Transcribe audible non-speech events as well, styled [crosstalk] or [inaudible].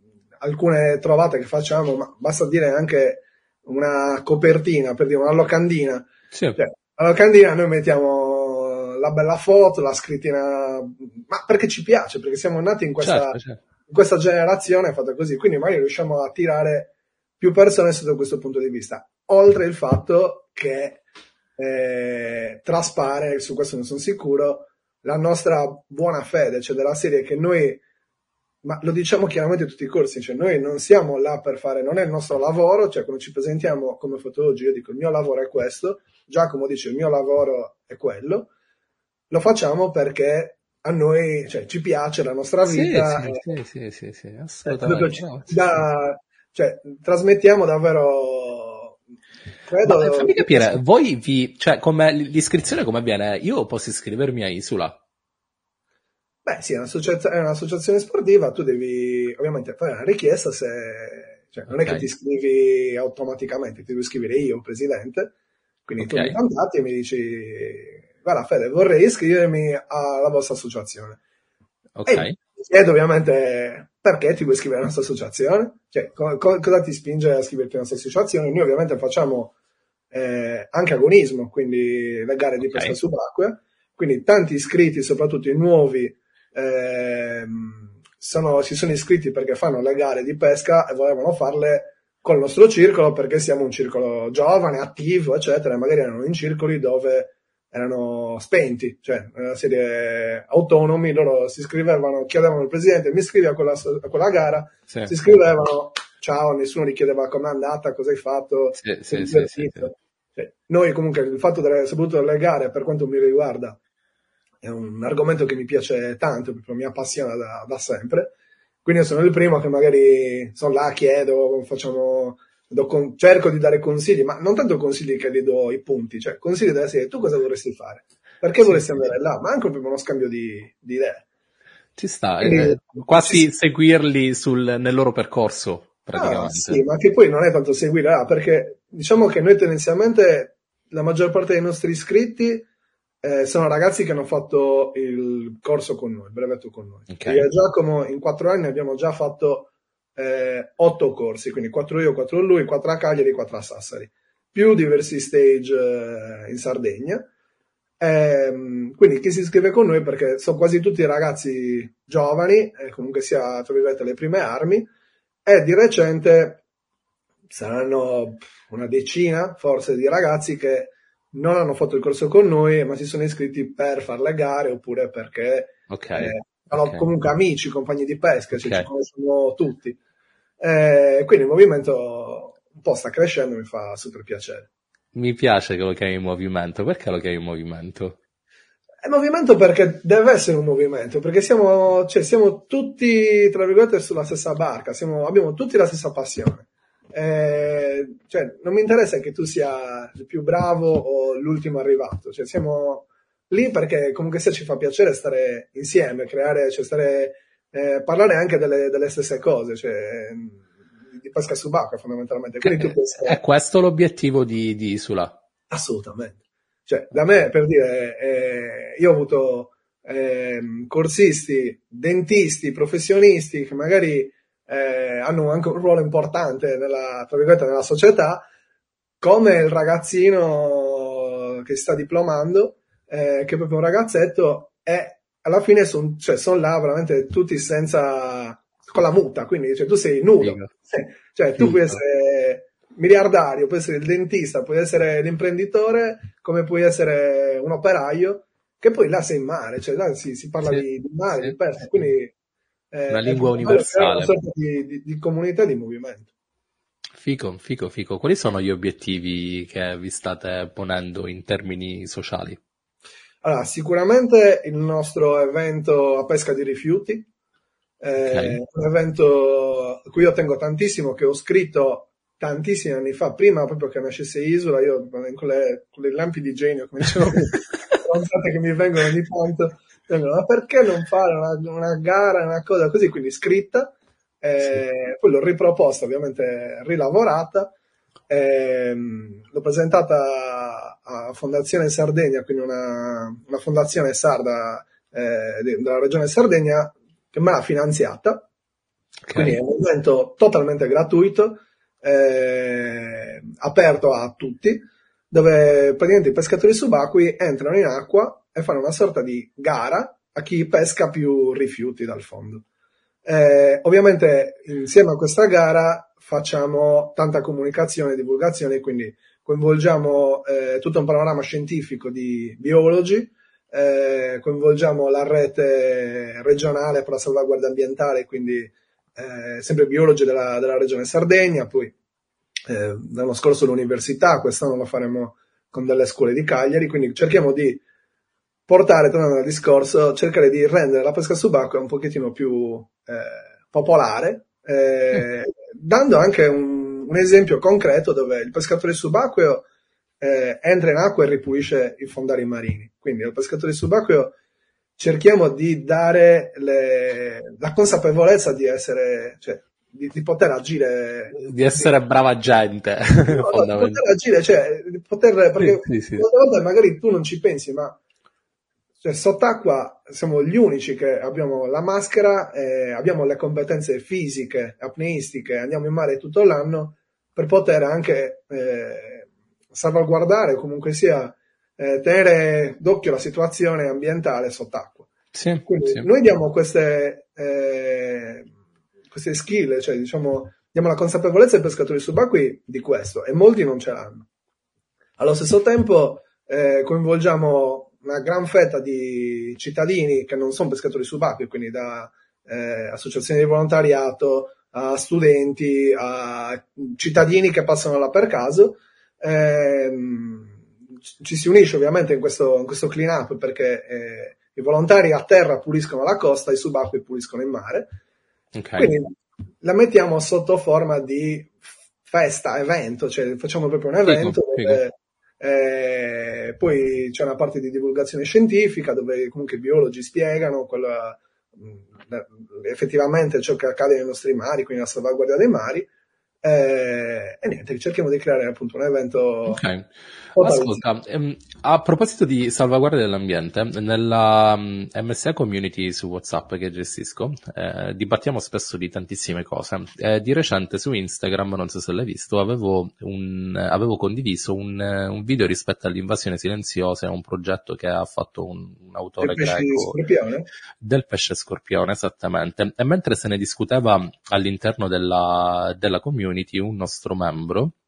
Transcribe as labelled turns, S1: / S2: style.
S1: alcune trovate che facciamo, ma basta dire anche una copertina, per dire una locandina. Sì. Cioè, la locandina noi mettiamo la bella foto, la scrittina, ma perché ci piace, perché siamo nati in questa, certo, certo. In questa generazione fatta così, quindi magari riusciamo a attirare più persone sotto questo punto di vista. Oltre il fatto che eh, traspare, su questo ne sono sicuro, la nostra buona fede, cioè della serie che noi, ma lo diciamo chiaramente in tutti i corsi, cioè noi non siamo là per fare, non è il nostro lavoro, cioè quando ci presentiamo come fotologi, io dico il mio lavoro è questo, Giacomo dice il mio lavoro è quello, lo facciamo perché a noi cioè, ci piace la nostra vita.
S2: Sì, sì, sì, sì, sì, assolutamente.
S1: No, da, cioè, trasmettiamo davvero.
S2: Credo, Ma fammi capire, voi vi, cioè, come, l'iscrizione come avviene? Io posso iscrivermi a Isula?
S1: Beh, sì, è, è un'associazione sportiva, tu devi ovviamente fare una richiesta se, cioè, non okay. è che ti iscrivi automaticamente, ti devo iscrivere io, presidente, quindi okay. tu mi contatti e mi dici guarda Fede, vorrei iscrivermi alla vostra associazione. Ok. E chiedo ovviamente perché ti vuoi iscrivere alla nostra associazione, cioè co- cosa ti spinge a iscriverti alla nostra associazione. Noi ovviamente facciamo eh, anche agonismo, quindi le gare di pesca subacquea. Quindi tanti iscritti, soprattutto i nuovi, ehm, sono- si sono iscritti perché fanno le gare di pesca e volevano farle col nostro circolo perché siamo un circolo giovane, attivo, eccetera, magari erano in circoli dove erano spenti, cioè nella serie autonomi, loro si iscrivevano, chiedevano al presidente mi iscrivi a quella, a quella gara,
S2: Sì.
S1: si iscrivevano, ciao, nessuno gli chiedeva com'è andata, cosa hai fatto,
S2: Sì, sì, sì, sì,
S1: Cioè, noi comunque il fatto delle, soprattutto delle gare, per quanto mi riguarda, è un argomento che mi piace tanto, proprio mi appassiona da, da sempre. Quindi sono il primo che magari sono là, chiedo, facciamo, con- cerco di dare consigli, ma non tanto consigli che gli do i punti, cioè consigli della serie, tu cosa vorresti fare? Perché
S2: Sì,
S1: vorresti andare là? Ma anche proprio uno scambio di, di idee.
S2: Ci sta,
S1: Quindi-
S2: eh, quasi
S1: sì.
S2: seguirli sul- nel loro percorso,
S1: Ah,
S2: praticamente.
S1: sì, ma che poi non è tanto seguire là, perché diciamo che noi tendenzialmente la maggior parte dei nostri iscritti eh, sono ragazzi che hanno fatto il corso con noi, il brevetto con noi.
S2: Ok.
S1: Io e Giacomo in quattro anni abbiamo già fatto eh, otto corsi, quindi quattro io, quattro lui, quattro a Cagliari, quattro a Sassari, più diversi stage eh, in Sardegna. Ehm, quindi chi si iscrive con noi perché sono quasi tutti ragazzi giovani, e comunque sia tra virgolette le prime armi, e di recente saranno una decina forse di ragazzi che non hanno fatto il corso con noi, ma si sono iscritti per fare le gare oppure perché
S2: Ok.
S1: eh, sono
S2: ok.
S1: comunque amici, compagni di pesca, cioè
S2: Ok.
S1: ci conoscono tutti. Eh, quindi il movimento un po' sta crescendo mi fa super piacere.
S2: Mi piace che lo chiami movimento. Perché lo chiami movimento?
S1: È movimento perché deve essere un movimento, perché siamo, cioè, siamo tutti, tra virgolette, sulla stessa barca, siamo- abbiamo tutti la stessa passione. Eh, cioè, non mi interessa che tu sia il più bravo o l'ultimo arrivato, cioè, siamo lì perché comunque sia ci fa piacere stare insieme, creare, cioè, stare, eh, parlare anche delle, delle stesse cose, cioè, di pesca subacquea fondamentalmente. Quindi tu puoi essere-
S2: È questo l'obiettivo di, di Isula.
S1: Assolutamente. Cioè, da me, per dire, eh, io ho avuto ehm, corsisti, dentisti, professionisti che magari eh, hanno anche un ruolo importante nella, nella società, come il ragazzino che si sta diplomando, eh, che è proprio un ragazzetto, e alla fine sono cioè, son là veramente tutti senza, con la muta, quindi cioè, tu sei nudo. Sì. Cioè, tu puoi essere miliardario, puoi essere il dentista, puoi essere l'imprenditore, come puoi essere un operaio, che poi là sei in mare, cioè là si, si parla
S2: Sì,
S1: di, di mare,
S2: sì.
S1: di pesca, quindi eh,
S2: Una lingua universale.
S1: Una sorta di, di- di comunità di movimento.
S2: Fico, fico, fico. Quali sono gli obiettivi che vi state ponendo in termini sociali?
S1: Allora, sicuramente il nostro evento a pesca di rifiuti, eh,
S2: Ok.
S1: un evento a cui io tengo tantissimo, che ho scritto tantissimi anni fa, prima proprio che nascesse Isola, io con le, con le lampi di genio, come dicevo, [laughs] che mi vengono ogni tanto, vengono, ma perché non fare una, una gara, una cosa così, quindi scritta, eh, poi l'ho riproposta, ovviamente rilavorata, ehm, l'ho presentata a Fondazione Sardegna, quindi una, una fondazione sarda eh, de- della regione Sardegna che me l'ha finanziata,
S2: Ok.
S1: quindi è un evento totalmente gratuito, eh, aperto a tutti, dove praticamente i pescatori subacquei entrano in acqua e fanno una sorta di gara a chi pesca più rifiuti dal fondo. Eh, ovviamente insieme a questa gara facciamo tanta comunicazione e divulgazione, quindi coinvolgiamo eh, tutto un panorama scientifico di biologi, eh, coinvolgiamo la rete regionale per la salvaguardia ambientale, quindi eh, sempre biologi della, della regione Sardegna, poi eh, l'anno scorso l'università, quest'anno lo faremo con delle scuole di Cagliari, quindi cerchiamo di portare, tornando al discorso, cercare di rendere la pesca subacquea un pochettino più eh, popolare, eh, dando anche un, un esempio concreto dove il pescatore subacqueo eh, entra in acqua e ripulisce i fondali marini. Quindi al pescatore subacqueo cerchiamo di dare le- la consapevolezza di essere, cioè, di, di poter agire
S2: Di essere brava gente,
S1: No, no, di [laughs] poter agire, cioè, di poter, perché
S2: Sì, sì, sì.
S1: volte magari tu non ci pensi, ma cioè, sott'acqua siamo gli unici che abbiamo la maschera, eh, abbiamo le competenze fisiche, apneistiche, andiamo in mare tutto l'anno per poter anche eh, salvaguardare comunque sia eh, tenere d'occhio la situazione ambientale sott'acqua.
S2: Sì,
S1: Quindi
S2: sì.
S1: noi diamo queste, eh, queste skill, cioè diciamo, diamo la consapevolezza ai pescatori subacquei di questo e molti non ce l'hanno. Allo stesso tempo eh, coinvolgiamo una gran fetta di cittadini che non sono pescatori subacquei, quindi da eh, associazioni di volontariato a studenti, a cittadini che passano là per caso. Ehm, ci si unisce ovviamente in questo, in questo clean up perché eh, i volontari a terra puliscono la costa, i subacquei puliscono il mare.
S2: Ok.
S1: Quindi la mettiamo sotto forma di festa, evento, cioè facciamo proprio un evento
S2: Figo,
S1: dove eh, poi c'è una parte di divulgazione scientifica dove comunque i biologi spiegano quella, effettivamente ciò che accade nei nostri mari, quindi la salvaguardia dei mari. Eh, e niente, cerchiamo di creare appunto un evento.
S2: Ok. Ascolta, ehm, a proposito di salvaguardia dell'ambiente, nella mm, MSA community su WhatsApp che gestisco, eh, dibattiamo spesso di tantissime cose. Eh, di recente su Instagram, non so se l'hai visto, avevo, un, avevo condiviso un, eh, un video rispetto all'invasione silenziosa, un progetto che ha fatto un, un autore
S1: Il pesce
S2: greco
S1: scorpione?
S2: del pesce scorpione, esattamente. E mentre se ne discuteva all'interno della, della community, un nostro membro,